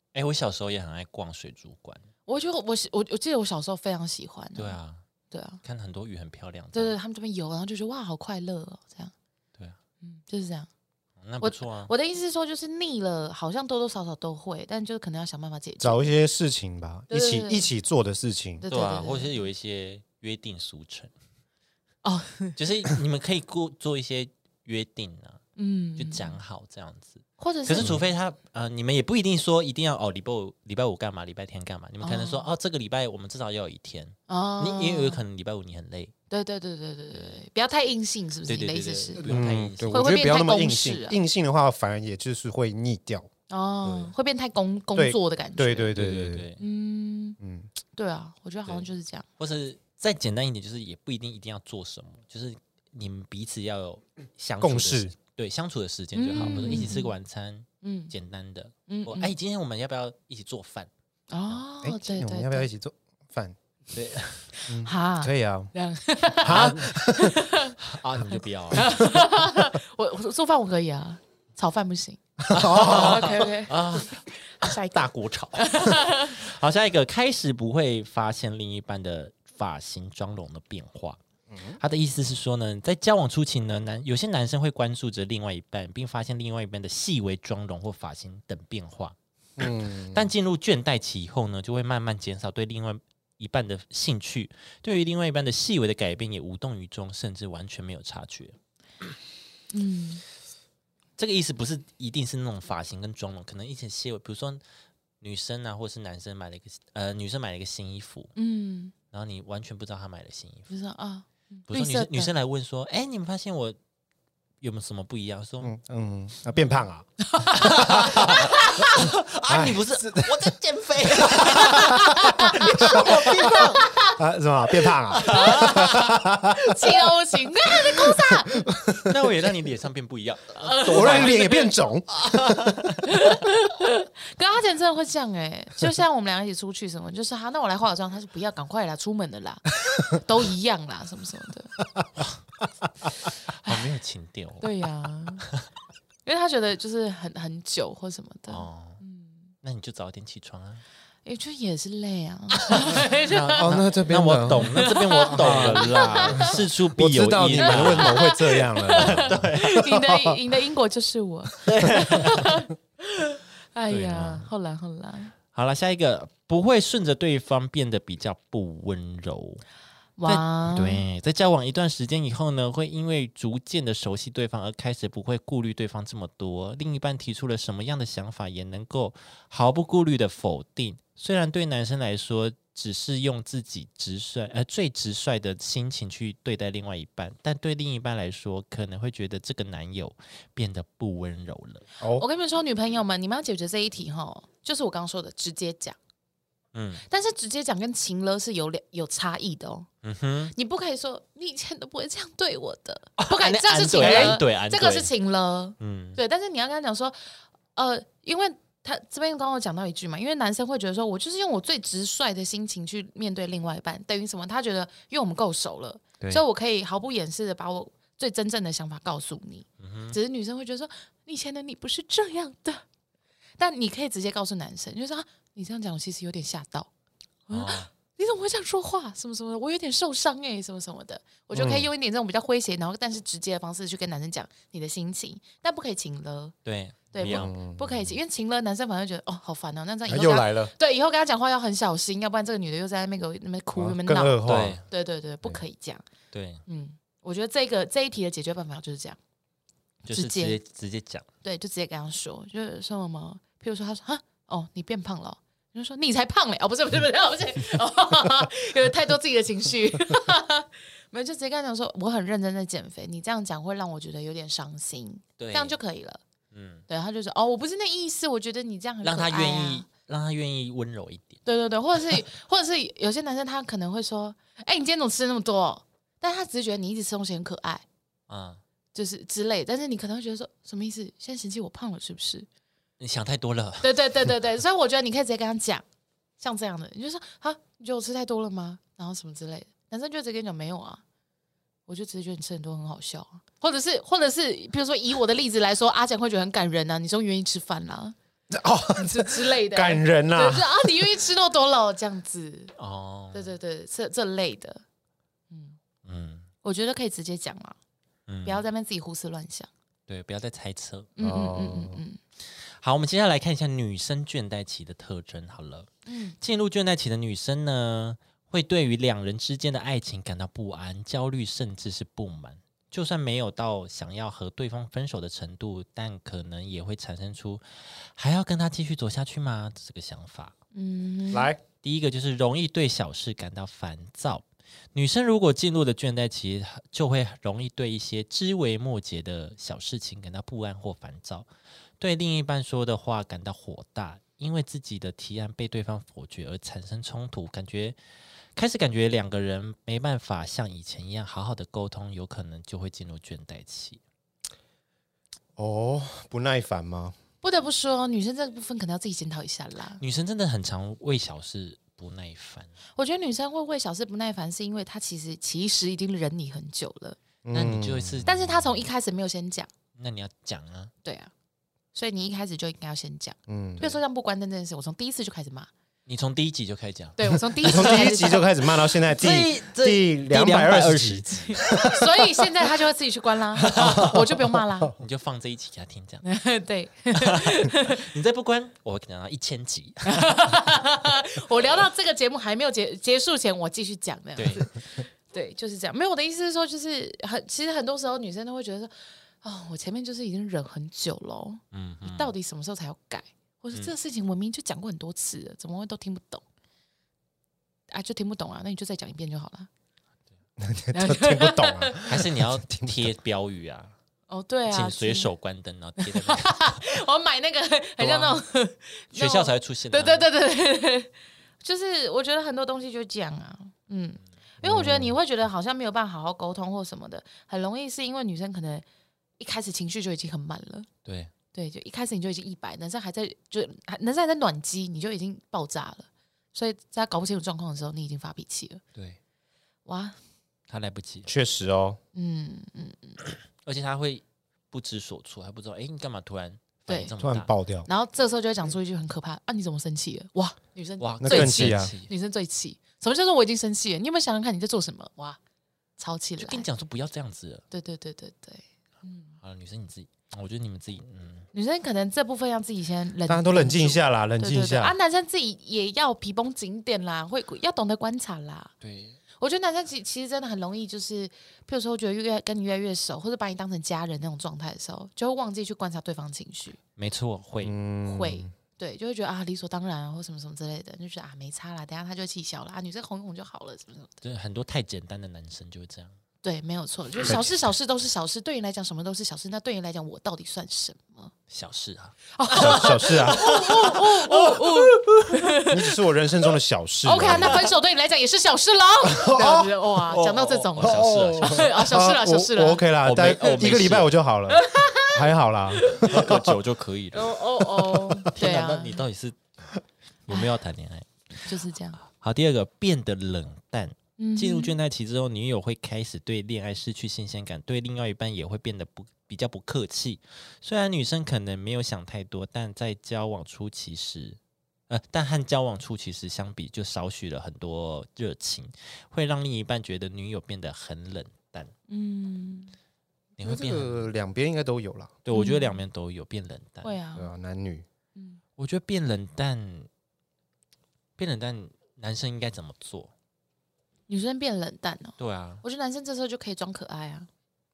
哎，我小时候也很爱逛水族馆。我觉得我我我记得我小时候非常喜欢、对，啊，对啊，看很多鱼很漂亮。对对，他们这边游，然后就觉得哇，好快乐哦，这样。对啊，嗯，就是这样。那不错啊。我的意思是说，就是腻了，好像多多少少都会，但就是可能要想办法解决。找一些事情吧，对一对起对一起做的事情。对对啊，对或是有一些约定俗成哦，就是你们可以过做一些约定啊，嗯，就讲好这样子。或者可是是除非他呃，你们也不一定说一定要哦，礼拜五礼拜五干嘛，礼拜天干嘛，你们可能说哦，这个礼拜我们至少要有一天，哦你因为有可能礼拜五你很累，对对对对对对对，不要太硬性，是不对是？你对的意对思是对，不用太硬对，性。会嗯我觉得变不要太那么公硬式性啊，硬性的话反而也就是会腻掉。哦，会变太工工对作的感觉。对对对对对对，对，嗯，嗯，对啊，我觉得好像对就是这样。或是再简单一点，就是也不一定一定要做什么，就是你们彼此要有相处的共识，对相处的时间就好，嗯或者一起吃个晚餐，嗯简单的。嗯我嗯哎，今天我们要不要一起做饭？哦哎，，对今天我们对，要不要对一起做饭？对哈？可以啊，这样，哈， 啊，你们就不要啊。我我做饭我可以啊，炒饭不 行。OK OK，啊，下一大锅炒。 好，下一个开始不会发现另一半的发型妆容的变化。他的意思是说呢，在交往初期呢，男有些男生会关注着另外一半，并发现另外一半的细微妆容或发型等变化。嗯，但进入倦怠期以后呢，就会慢慢减少对另外一半的兴趣，对于另外一半的细微的改变也无动于衷，甚至完全没有察觉。嗯，这个意思不是一定是那种发型跟妆容，可能一些细微，比如说女生啊，或是男生买了一个呃，女生买了一个新衣服，嗯，然后你完全不知道她买了新衣服。就是啊，比如说绿女色生的女生来问说，哎，你们发现我有没有什么不一样？说、嗯嗯，啊，变胖啊，啊，你不是我在减肥。啊，什么变胖啊？气到不 行，那你公啥？ 那我也让你脸上变不一样，我让你脸也变 肿，跟阿简真的会这样哎、就像我们俩一起出去什么，就是哈，那我来化个妆，他说不要，赶快啦，出门了啦，都一样啦，什么什么的。好没有情调哦。对呀、因为他觉得就是很很久或什么的，哦，嗯那你就早点起床啊。也、就也是 累啊。哦，那这边那我呢，懂，那这边我懂 了啦，事出必我有知道因啊你们为嘛。什么会这 样了。你的你的因果就是我。哎对啊呀嘛，后来后来，好了，下一个不会顺着对方变得比较不温柔。哇，，对，在交往一段时间以后呢，会因为逐渐的熟悉对方而开始不会顾虑对方这么多，另一半提出了什么样的想法也能够毫不顾虑的否定。虽然对男生来说，只是用自己直率呃最直率的心情去对待另外一半，但对另一半来说，可能会觉得这个男友变得不温柔了。哦我，跟你们说，女朋友们，你们要解决这一题哈，就是我刚刚说的，直接讲。嗯但是直接讲跟情了是有两有差异的哦，嗯哼，你不可以说你以前都不会这样对我的，不可啊以，安这是情安对了，安对安这对个是情了。嗯对，但是你要跟他讲说，呃，因为他这边刚刚我讲到一句嘛，因为男生会觉得说我就是用我最直率的心情去面对另外一半，等于什么？他觉得因为我们够熟了，对所以我可以毫不掩饰的把我最真正的想法告诉你。只是女生会觉得说，以前的你不是这样的，但你可以直接告诉男生，就是啊，你这样讲我其实有点吓到。啊哦你怎么会这样说话？什么什么的，我有点受伤哎、什么什么的，我觉得可以用一点这种比较诙谐，然后但是直接的方式去跟男生讲你的心情，但不可以情了，对对一样不可以情，因为情了男生反而觉得哦好烦哦，那这样以后啊又跟他来了，对以后跟他讲话要很小心，要不然这个女的又在那边给 我那边哭那边啊更闹，恶化。对对对对，不可以这样，对，嗯，我觉得这个这一题的解决办法就是这样，就是直直接接直接讲，对，就直接跟他说，就是说什么，譬如说他说啊哦你变胖了哦、你就说你才胖嘞！哦，不是不是不是不是，哦、 有太多自己的情绪， 没有就直接跟他讲说我很认真在减肥，你这样讲会让我觉得有点伤心，对，这样就可以了。嗯，对，他就说哦我不是那意思，我觉得你这样很让可他爱愿啊意，让他愿意温柔一点。对对对，或者是 或者是有些男生他可能会说，哎、你今天怎么吃那么多哦？但他只是觉得你一直吃东西很可爱，啊、就是之类。但是你可能会觉得说，什么意思？现在嫌弃我胖了是不是？你想太多了。对对对对对，所以我觉得你可以直接跟他讲，像这样的，你就说啊，你觉得我吃太多了吗？然后什么之类的，男生就直接跟你讲没有啊，我就直接觉得你吃很多很好笑啊，或者是或者是比如说以我的例子来说，阿简会觉得很感人啊，你终于愿意吃饭啦哦，之之类的，感人对呐就是！啊，你愿意吃那么多了这样子，哦，对对对，这这类的，嗯我觉得可以直接讲啊，嗯，不要在那边自己胡思乱想，对，不要再猜测。嗯嗯哦嗯嗯嗯好，我们接下来看一下女生倦怠期的特征。好了，嗯，进入倦怠期的女生呢，会对于两人之间的爱情感到不安、焦虑，甚至是不满。就算没有到想要和对方分手的程度，但可能也会产生出还要跟他继续走下去吗？这个想法。嗯，来，第一个就是容易对小事感到烦躁。女生如果进入了倦怠期，就会容易对一些枝微末节的小事情感到不安或烦躁，对另一半说的话感到火大，因为自己的提案被对方否决而产生冲突，感觉开始感觉两个人没办法像以前一样好好的沟通，有可能就会进入倦怠期。哦，不耐烦吗？不得不说，女生这部分可能要自己检讨一下啦。女生真的很常为小事不耐烦，我觉得女生会为小事不耐烦，是因为她其实其实已经忍你很久了，那你就是，嗯但是她从一开始没有先讲，那你要讲啊，对啊，所以你一开始就应该要先讲。嗯比如说像不关灯这件事，我从第一次就开始骂，你从第一集就开始讲，对我从第一 你集从第开一始集就讲开始骂到现在 第这第两百百二十十集，集，所以现在他就会自己去关 啦，哦我就不用骂啦。 你就放这一集给他听，这样。对你再不关，我可能要一千集。我聊到这个节目还没有结结束前，我继续讲那样对子。对，就是这样。没有，我的意思是说，就是很，其实很多时候女生都会觉得说，哦，我前面就是已经忍很久了哦，嗯，嗯到底什么时候才要改？或者这个事情我明明就讲过很多次了，怎么会都听不懂？啊，就听不懂啊，那你就再讲一遍就好了。 都听不懂 啊。还是你要贴标语啊，哦，对啊，请随是手关灯，然后贴在那个我买那个很像那种，学校才会出现的对啊。对对对对，就是我觉得很多东西就这样啊，嗯，因为我觉得你会觉得好像没有办法好好沟通或什么的，很容易是因为女生可能一开始情绪就已经很满了。对对，就一开始你就已经一百，男生还在就还男生还在暖机，你就已经爆炸了。所以在搞不清楚状况的时候，你已经发脾气了。对，哇，他来不及，确实哦，嗯嗯，而且他会不知所措，还不知道，哎，你干嘛突然反应对这突么然大？爆掉，然后这时候就会讲出一句很可怕啊！你怎么生气了？哇，女生哇，那最更气气啊气女生最气。什么叫做我已经生气了？你有没有想想看你在做什么？哇，超气了就！跟你讲说不要这样子了。对对对对对，好了，女生你自己，哦我觉得你们自己，嗯，女生可能这部分要自己先冷，大家都冷静一，下啦，冷对静一对对啊！下。男生自己也要皮绷紧一点啦，会要懂得观察啦。对，我觉得男生其其实真的很容易，就是譬如说，觉得越跟你越来越熟，或者把你当成家人那种状态的时候，就会忘记去观察对方情绪，没错，会，嗯，会对，就会觉得啊理所当然啊，或什么什么之类的，就觉得啊没差啦，等一下他就会气消啦，啊女生哄一哄就好了，什么什么的。就是很多太简单的男生就会这样。对，没有错，就是小事小事都是小事，对你来讲什么都是小事，那对你来讲我到底算什么？小事啊，小小事啊，哦你只是我人生中的小事啊。 OK 啊，那分手对你来讲也是小事喽。这样子哇，讲到这种哦小事啊，小事啊，小事啦，啊小事我我啦。 OK 啦，我没大概我没事一个礼拜我就好了，还好啦。喝个酒就可以哦了。哦哦，对天哪，啊那你，到底是 有没有要谈恋爱？就是这样。好，第二个变得冷淡。嗯进入倦怠期之后，女友会开始对恋爱失去新鲜感，对另外一半也会变得不比较不客气。虽然女生可能没有想太多，但在交往初期时，呃，但和交往初期时相比，就少许了很多热情，会让另一半觉得女友变得很冷淡。嗯，你会变这很，个两边应该都有啦，对我觉得嗯两边都有变冷淡。会啊对，啊，男女嗯，我觉得变冷淡，变冷淡，男生应该怎么做？女生变冷淡哦。对啊，我觉得男生这时候就可以装可爱啊，